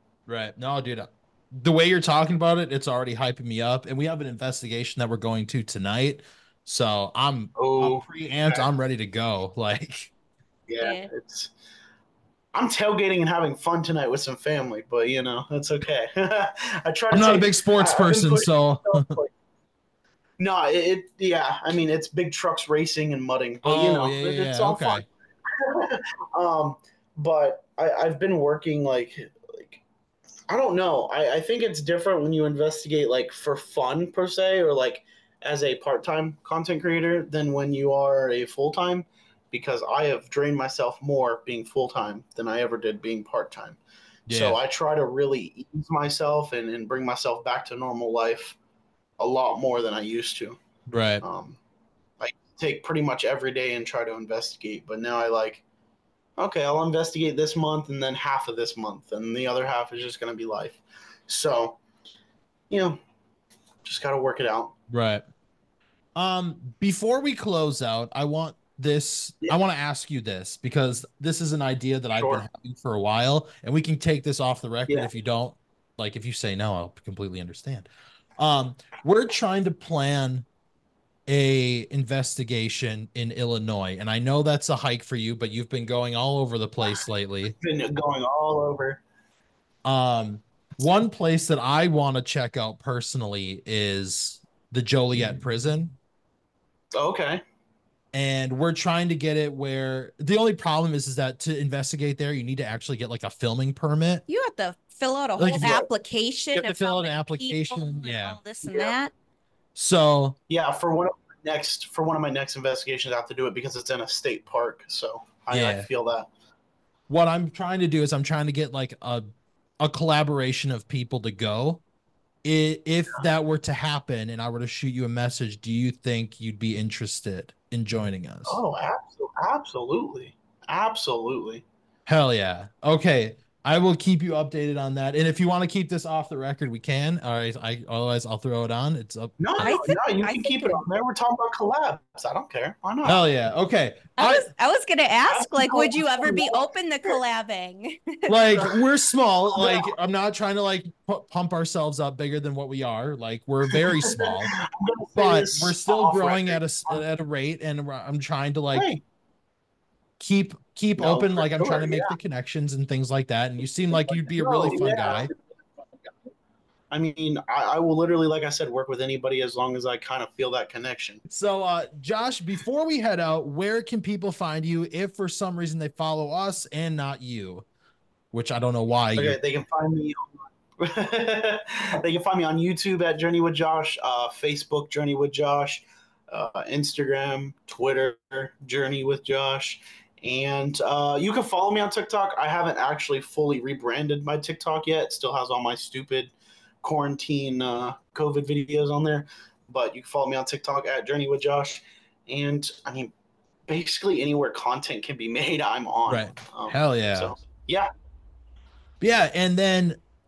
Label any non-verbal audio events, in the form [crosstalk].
Right. No, dude. The way you're talking about it, it's already hyping me up. And we have an investigation that we're going to tonight. So I'm Oh, I'm pre-amped. I'm ready to go. [laughs] Like yeah, Yeah. it's. I'm tailgating and having fun tonight with some family, but you know that's okay. [laughs] I try. To I'm not a big sports I've person, so [laughs] no, it, it. Yeah, I mean it's big trucks racing and mudding, but you Oh, know yeah, it- yeah, it's yeah, all okay. fun. um, but I, I've been working like like I don't know. I, I think it's different when you investigate like for fun per se, or like as a part time content creator than when you are a full time, because I have drained myself more being full time than I ever did being part time. So. I try to really ease myself and, and bring myself back to normal life a lot more than I used to. Right. Um, I take pretty much every day and try to investigate, but now I like, okay, I'll investigate this month and then half of this month, and the other half is just going to be life. So, you know, just got to work it out. Right. Um, before we close out, I want this, Yeah. I want to ask you this because this is an idea that I've Sure. been having for a while, and we can take this off the record Yeah. if you don't like if you say no, I'll completely understand. Um, we're trying to plan a investigation in Illinois, and I know that's a hike for you, but you've been going all over the place [sighs] lately. Been going all over. Um, one place that I want to check out personally is the Joliet mm. prison. Okay. and we're trying to get it where the only problem is is that to investigate there you need to actually get like a filming permit You have to fill out a Like, whole if you- application. you have to fill out an application, yeah. all this and Yeah. that. so Yeah, for one of my next for one of my next investigations, I have to do it because it's in a state park. So I, I feel that. what i'm trying to do is i'm trying to get like a a collaboration of people to go I- if that were to happen and i were to shoot you a message do you think you'd be interested in joining us? Oh, abso- absolutely, absolutely. hell yeah. Okay i will keep you updated on that and if you want to keep this off the record we can all right i otherwise i'll throw it on it's up No, I no, think- no, you I can keep it it- on there. We're talking about collabs. I don't care. Why not? hell yeah okay I I- was I was gonna ask, like, would you ever be open to collabing? [laughs] like we're small [laughs] like i'm not trying to like pu- pump ourselves up bigger than what we are like we're [laughs] very small I'm gonna say but we're still growing record. at a s- at a rate and i'm trying to like Hey, keep keep No, open like i'm trying to make yeah. the connections and things like that and you seem like you'd be a really fun yeah. guy I mean, I, I will literally, like I said, work with anybody as long as I kind of feel that connection. so uh josh before we head out where can people find you if for some reason they follow us and not you which i don't know why Okay, they can find me. On, [laughs] they can find me on YouTube at Journey with Josh, uh, Facebook Journey with Josh, uh, Instagram, Twitter Journey with Josh, and uh, you can follow me on TikTok. I haven't actually fully rebranded my TikTok yet. It still has all my stupid quarantine uh, COVID videos on there, but you can follow me on TikTok at Journey with Josh, and I mean, basically anywhere content can be [laughs] made, I'm on. Right. Um, hell yeah So yeah, Yeah, and then